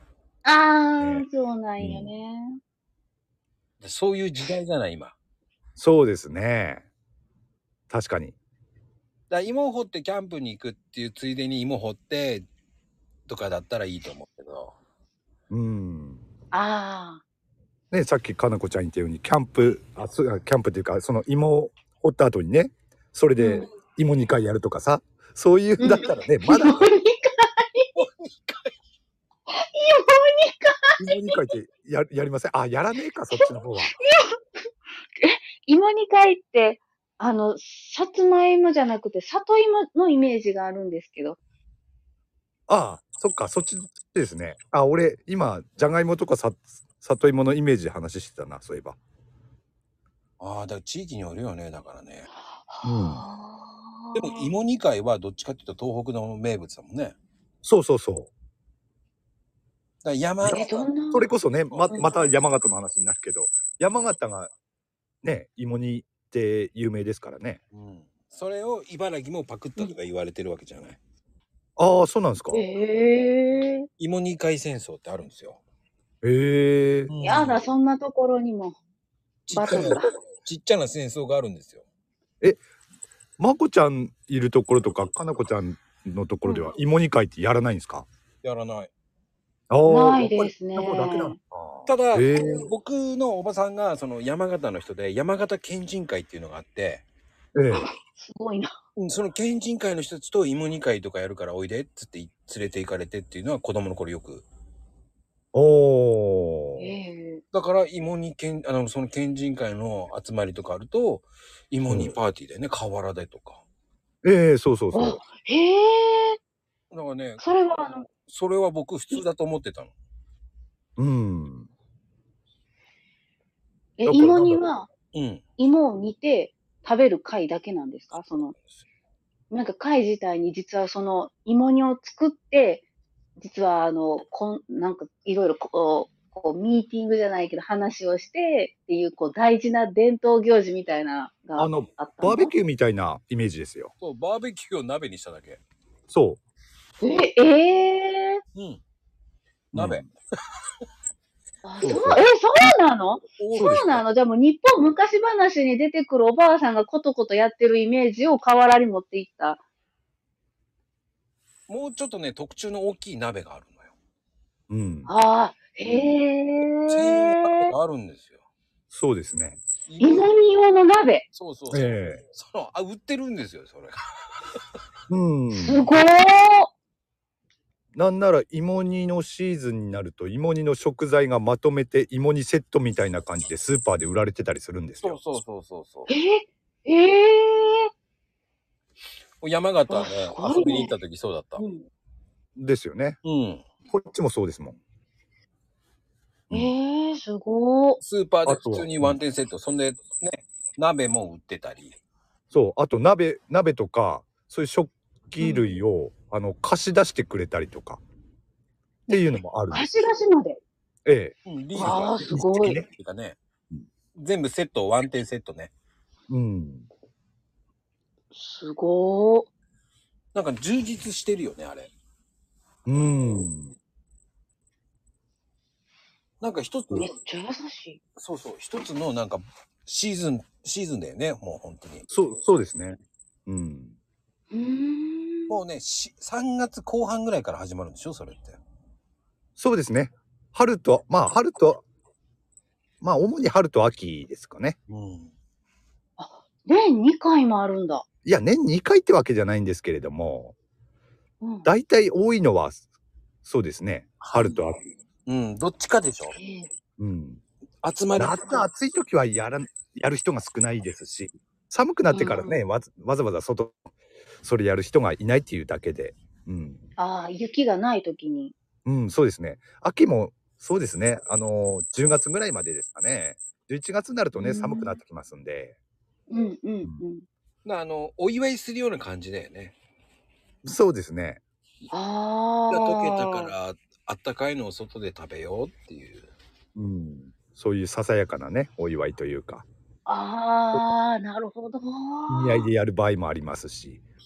ああね、そうなんよね。でそういう時代じゃない、今。だかそうですね確かにら芋を掘ってキャンプに行くっていうついでに芋掘ってとかだったらいいと思うけど。うんああ、ねさっきかなこちゃん言ったようにキャンプあそうあキャンプっていうかその芋を掘った後にねそれうでん芋2回やるとかさそういうんだったら ね、まだ芋芋煮会2回ってややりませんあやらねえかそっちの方は芋煮会って、あの、さつまいもじゃなくて、里芋のイメージがあるんですけど。ああそっかそっちですねあ俺今じゃがいもとかさ里芋のイメージで話してたなそういえばああ、だから地域によるよね、だからね。はあでも芋煮会はどっちかっていうと東北の名物だもんね。だかそうそうそうら山え、どんなそれこそね、ま、また山形の話になるけど、山形がね、芋煮って有名ですからね。うん、それを茨城もパクったとか言われてるわけじゃない。ああ、そうなんですか。へええ芋煮会戦争ってあるんですよ。え。やだ、そんなところにも。ちっバちトゃルなが。ちっちゃな戦争があるんですよ。まこちゃんいるところとか、かなこちゃんのところでは芋煮会ってやらないんですか。やらない。ああ、ないですねやっぱりだけなのかただへえ、僕のおばさんがその山形の人で山形県人会っていうのがあって、ええ。すごいな。うんその県人会の人たちと芋煮会とかやるからおいでっつって連れて行かれてっていうのは子供の頃よく。おおえ。えだから芋煮県、あの、その県人会の集まりとかあると、芋煮パーティーだよね、河原でとか。ええ、そうそうそう。へえだからね、それはあの、それは僕普通だと思ってたの。うん。え、だから芋煮はうん。芋を煮て食べる貝だけなんですかその、なんか貝自体に実はその芋煮を作って、実はあの、こん、なんかいろいろこう、こうミーティングじゃないけど話をしてっていうこう大事な伝統行事みたいなのがあの、あったバーベュキューみたいなイメージですよ。そう、バーベキューを鍋にしただけ。そう。ーえ、えー、うん。鍋。うんあそそうう、そえう、そうなのおそうですそうなのじゃあもう日本昔話に出てくるおばあさんがことことやってるイメージを河原に持っていった。もうちょっとね、特注の大きい鍋があるのよ。うん。ああ、へ専用のえ鍋。があるんですよ。そうですね。芋煮用の鍋。そうそうそう。ええその、あ、売ってるんですよ、それが。うん。すごーなんなら芋煮のシーズンになると芋煮の食材がまとめて芋煮セットみたいな感じでスーパーで売られてたりするんですそうよ。そうそうそうそえー、えう。山形ねあすごいね遊びに行った時そうだった。ー、うんですよね。うん。こっちもそうですもん。うんえー、すごー。スーパーあでとは普通にワンテンセット、そんでね、鍋も売ってたり。そう。あと鍋、鍋とか、そういう食器類を、あの、貸し出してくれたりとか。っていうのもあるんで貸す。し出しまで。ええ。うん、リーわあ、フすごい。ねっていうかねうん。全部セット、ワンテンセットね。うん。すごー。なんか充実してるよね、あれ。うん。なんか一つ、めっちゃ優しい。そうそう、一つのなんかシーズン、シーズンだよね、もう本当に。そう、そうですね。うん。うーん。もうね、し3月後半ぐらいから始まるんでしょ、それって。そうですね。春と、まあ、春と、まあ、主に春と秋ですかね。うん。年2回もあるんだ。いや、年2回ってわけじゃないんですけれども、うん。大体多いのは、そうですね。春と秋。うん、どっちかでしょ。えーうん。集まり。夏暑い時はやら、やる人が少ないですし、寒くなってからね、わざわざわざ外、それやる人がいないっていうだけで。うん。ああ、雪がないときに。うん、そうですね。秋も、そうですね。あのー10月ぐらいまでですかね。11月になるとうね、ん寒くなってきますんで。うんうんうん。なあの、お祝いするような感じだよね。そうですね。ああ。溶けたから、あったかいのを外で食べようっていう。うん。そういうささやかなね、お祝いというか、ああ、なるほど。意味合いでやる場合もありますし。